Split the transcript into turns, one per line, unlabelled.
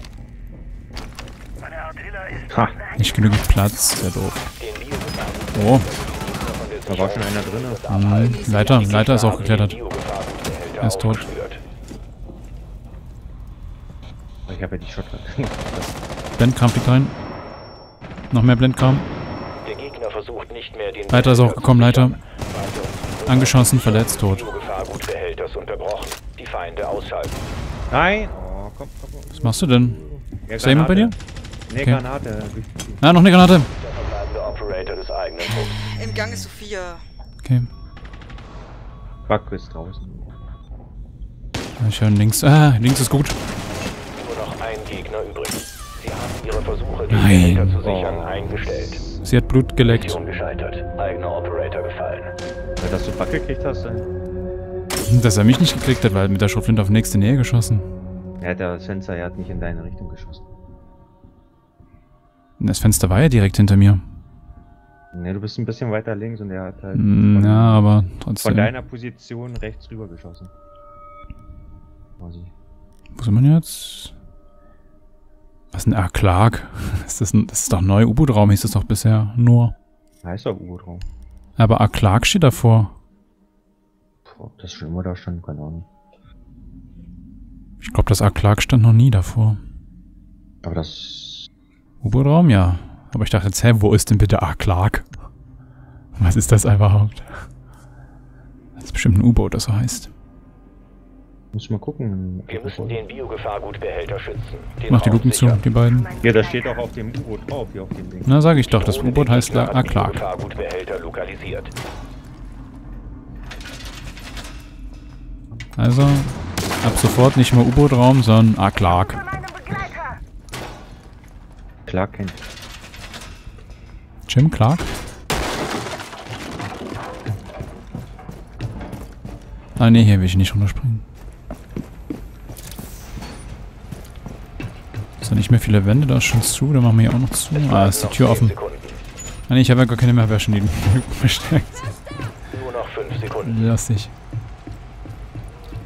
Ha,
Nicht genügend Platz, sehr doof. Oh,
da war schon einer drin.
mhm. Leiter, Leiter ist auch geklettert. Er ist tot.
Ich habe ja die Shotgun.
Blendkram fliegt rein. Noch mehr Blendkram. Leiter ist auch gekommen, Leiter. Angeschossen, verletzt, tot.
Biogefahrgutbehälters unterbrochen. Die Feinde ausschalten.
Nein! Oh, komm, komm, komm.
Was machst du denn?
Ja,
Ist da jemand bei dir?
Nee,
Okay.
Granate.
Ah, noch eine Granate.
Im Gang ist Sophia.
Okay.
Buck ist draußen.
Ich höre links. Ah, links ist gut.
Nur noch ein Gegner übrig. Sie haben ihre Versuche, den
Nein.
Zu sichern,
Oh.
eingestellt.
Sie hat Blut geleckt.
Gescheitert. Eigener Operator gefallen.
Weil dass du Buck gekriegt hast, ey.
Dass er mich nicht gekriegt hat, weil mit der Schrotflinte auf nächste Nähe geschossen.
Ja, der Sensor, er hat nicht in deine Richtung geschossen.
Das Fenster war ja direkt hinter mir.
Ne, du bist ein bisschen weiter links und er hat halt
Mm,
von,
Ja, aber
von
trotzdem.
deiner Position rechts rüber geschossen. Quasi.
Wo sind wir jetzt? Was ist ein Ah, Clark? Ist das, ein, das ist doch neu. U-Boot-Raum hieß das doch bisher nur.
Heißt doch U-Boot-Raum.
Aber A. Clark steht davor.
Ob das schon immer da stand, keine Ahnung.
Ich glaube, das A. Clark stand noch nie davor.
Aber das.
U-Boot-Raum, ja. Aber ich dachte jetzt, hä, wo ist denn bitte A. Clark? Was ist das überhaupt? Das ist bestimmt ein U-Boot, das so heißt.
Muss mal gucken.
Wir müssen den Biogefahrgutbehälter schützen. Den
Mach die Luken zu, die beiden.
Ja, das steht auch auf dem U-Boot drauf, hier auf dem Ding.
Na, sag ich doch, das U-Boot heißt
Gegner
A.
hat
Clark.
Biogefahrgutbehälter lokalisiert.
Also, ab sofort nicht mehr U-Boot-Raum, sondern A. Clark.
Klar kennt.
Jim Clark? Ah, nee, hier will ich nicht runterspringen. Ist da nicht mehr viele Wände, da ist schon zu, dann machen wir hier auch noch zu. Ah, ist die Tür
10
offen. Ah, nee, ich habe ja gar keine mehr Wäschen, die verstärkt
Nur noch 5 Sekunden.
sind. Lastig.